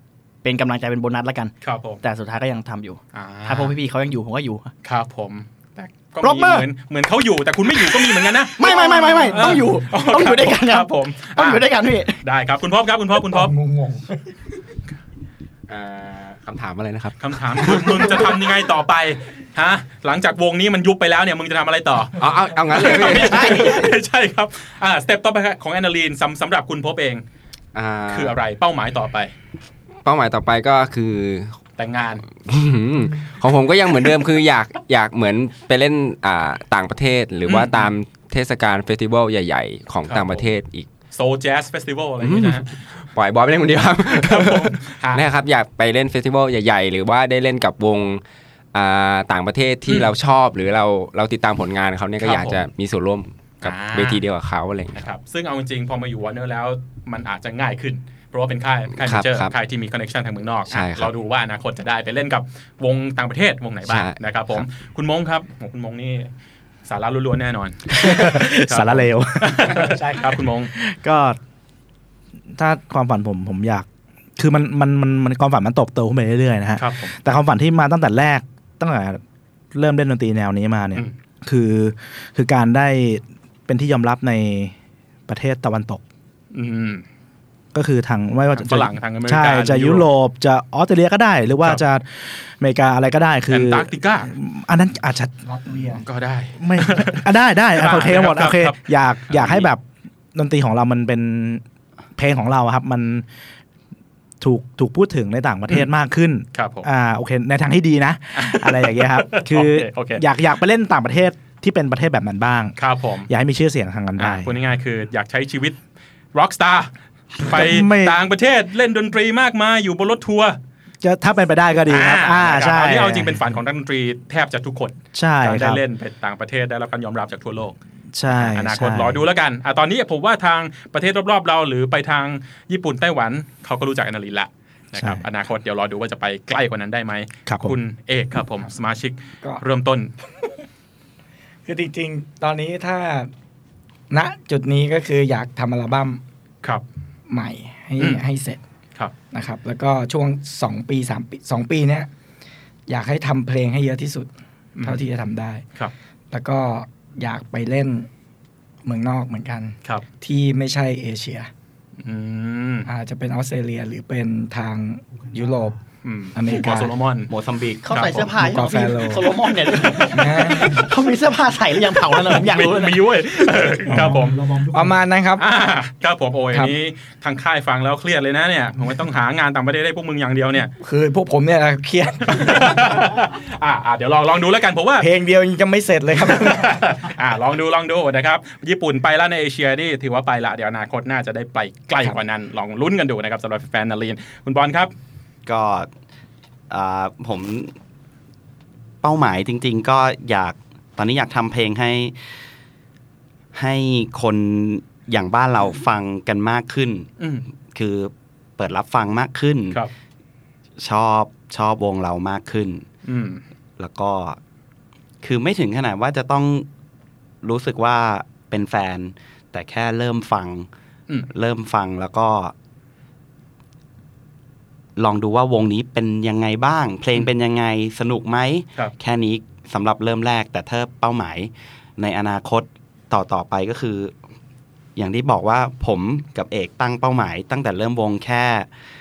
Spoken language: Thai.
เป็นกำลังใจเป็นโบนัสละกัน ครับผม แต่สุดท้ายก็ยังทำอยู่ อ่ ถ้าพวกพี่ๆเขายังอยู่ผมก็อยู่ ครับผมแต่ก็ ปรบ มี มือ เหมือนเหมือนเขาอยู่แต่คุณไม่อยู่ก็มีเหมือนกันนะ ไม่ไม่ไม่ไม่ไม่ ต้อง อยู่ต้องอยู่ด้วยกัน ค ค รั รั บบ ผม ต้องอยู่ด้วยกันพี่ ได้ครับคุณพบครับคุณพบคุณพบ งง อ่าคำถามอะไรนะครับ คำถามคือมึงจะทำยังไงต่อไปฮะหลังจากวงนี้มันยุบไปแล้วเนี่ยมึงจะทำอะไรต่อ เอาเอาเอางั้นเลยพี่ ไม่ใช่ไม่ใช่ครับอ่าสเต็ปต่อไปของแอนนาลีนสำสำหรับคุณพบเอง อ่า คืออะไรเป้าหมายต่อไป เป้าหมายต่อไปก็คือ แต่งงาน ของผมก็ยังเหมือนเดิมคืออยากอยากเหมือนไปเล่นอ่าต่างประเทศ หรือว่าตามเทศกาลเฟสติวัลใหญ่ ๆ ของ ครับ ต่างประเทศอีก โซลแจ๊สเฟสติวัลอะไรอย่างเงี้ยนะฮะ ปล่อยบอยไปเล่นคนเดียวครับ ครับผมฮะ นะครับอยากไปเล่นเฟสติวัลใหญ่ๆ หรือว่าได้เล่นกับวงอ่าต่างประเทศที่เราชอบหรือเราเราติดตามผลงานเขาเนี่ยก็อยากจะมีส่วนร่วมกับ อ่า เวทีเดียวกับเขาอะไรอย่างเงี้ย นะครับซึ่งเอาจริงๆ พอมาอยู่วอร์เนอร์แล้วมันอาจจะง่ายขึ้น เพราะว่าเป็นค่ายค่ายเมเจอร์ ครับ ค่ายที่มีคอนเนคชันทางเมืองนอก ใช่ครับ เราดูว่าอนาคตจะได้ไปเล่นกับวงต่างประเทศวงไหนบ้าง ใช่ นะครับผมคุณมงครับโหคุณมงนี่สาระล้วนๆแน่นอน สาระเลว ใช่ครับคุณมง ก็ถ้าความฝันผมผมอยาก คือมันมันมันมันความฝันมันโตบโตขึ้นไปเรื่อยๆนะฮะ ครับผม แต่ความฝันที่มาตั้งแต่แรกตั้งแต่เริ่มเล่นดนตรีแนวนี้มาเนี่ย อืม คือคือการได้เป็นที่ยอมรับในประเทศตะวันตก อืม ก็คือทางไม่ว่าจะ ฝรั่งทางอเมริกา ใช่จะ หรือยุ ยุ โร โร ป ปจะออสเตรเลียก็ได้ หรือว่า ครับ จะอเมริกาอะไรก็ได้คือ แอ อน ตาร์กติกา อันนั้นอาจจะ ลอตเวีย ก็ได้ ไม่อ่ะได้ได้อ่ะ ได้ โอเคหมด ครับ โอเค ครับ อยากอยาก อันนี้ ให้แบบดนตรีของเรามันเป็นเพลงของเราอะครับ มันถูกถูกพูดถึงในต่างประเทศมากขึ้น ครับผม อ่าโอเค ในทางที่ดี นะ อะไรอย่างเงี้ยครับ คือ โอเค อยากอยากไปเล่นต่างประเทศที่เป็นประเทศแบบนั้นบ้าง ครับผม อยากให้มีชื่อเสียงทางกัน อ่ะ ได้ พูดง่ายๆคืออยากใช้ชีวิตร็อกสตาร์ไป ไม่ ต่างประเทศเล่นดนตรีมากมายอยู่บนรถทัวร์ จะถ้าเป็นไปได้ก็ดีครับอ่า นะ ใช่ อันนี้เอาจริงเป็นฝันของนักดนตรีแทบจะทุกคน ใช่ การ ค ได้ รับ เล่นไปต่างประเทศได้รับการยอมรับจากทั่วโลก ใช่ อนาคต ใช่ รอดูแล้วกันอ่ะตอนนี้ผมว่าทางประเทศรอบๆเรา หรือไปทางญี่ปุ่นไต้หวันเขาก็รู้จักอนาลินละนะครับอนาคตเดี๋ยวรอดูว่าจะไปใกล้กว่านั้นได้ไหม ครับผม คุณเอกครับผมสมาชิก ก็ เริ่มต้น คือจริงๆ ตอนนี้ถ้าณจุดนี้ก็คืออยากทำอัลบั้ม ครับ ใหม่ให้ อืม ให้เสร็จ ครับ นะครับ แล้วก็ช่วงสองปีสามปีสองปีเนี้ยอยากให้ทำเพลงให้เยอะที่สุด เท่าที่จะทำได้ ครับ แล้วก็อยากไปเล่นเมืองนอกเหมือนกัน ครับ ที่ไม่ใช่เอเชีย อืม อาจจะเป็นออสเตรเลียหรือเป็นทางยุโรป อืม อเมริกา โซโลมอน โมซัมบิก เขาใส่เสื้อผ้า ครับผม ที่ หมู่เกาะแฟโล โซโลมอนเนี่ย นะ เขามีเสื้อผ้าใส่หรือยังเผาแล้วนะผมอยากรู้เลยนะ มีเว้ยเออครับผม ประมาณนั้นครับ อ่าครับผมโอ้ย ครับ นี้ทางค่ายฟังแล้วเครียดเลยนะเนี่ยผมว่าต้องหางานต่างประเทศได้พวกมึงอย่างเดียวเนี่ย คือพวกผมเนี่ยนะเครียด อ่าอ่าเดี๋ยวลองลองดูแล้วกันผมว่า เพลงเดียวยังจะไม่เสร็จเลยครับ อ่าลองดูลองดูนะครับญี่ปุ่นไปแล้วในเอเชียนี่ถือว่าไปละเดี๋ยวอนาคตน่าจะได้ไปใกล้กว่านั้น ลองลุ้นกันดูนะครับสำหรับแฟนนาลีนคุณบอลครับ ก็อ่าผมเป้าหมายจริง ๆ ก็อยากตอนนี้อยากทำเพลงให้ให้คนอย่างบ้านเราฟังกันมากขึ้น อืม คือเปิดรับฟังมากขึ้น ครับ ชอบชอบวงเรามากขึ้น อืม แล้วก็คือไม่ถึงขนาดว่าจะต้องรู้สึกว่าเป็นแฟน แต่แค่เริ่มฟัง อืม เริ่มฟังแล้วก็ ลองดูว่าวงนี้เป็นยังไงบ้าง เพลงเป็นยังไงสนุกไหม ครับ แค่นี้สำหรับเริ่มแรก แต่ถ้าเป้าหมายในอนาคตต่อต่อไปก็คือ อย่างที่บอกว่าผมกับเอกตั้งเป้าหมาย ตั้งแต่เริ่มวงแค่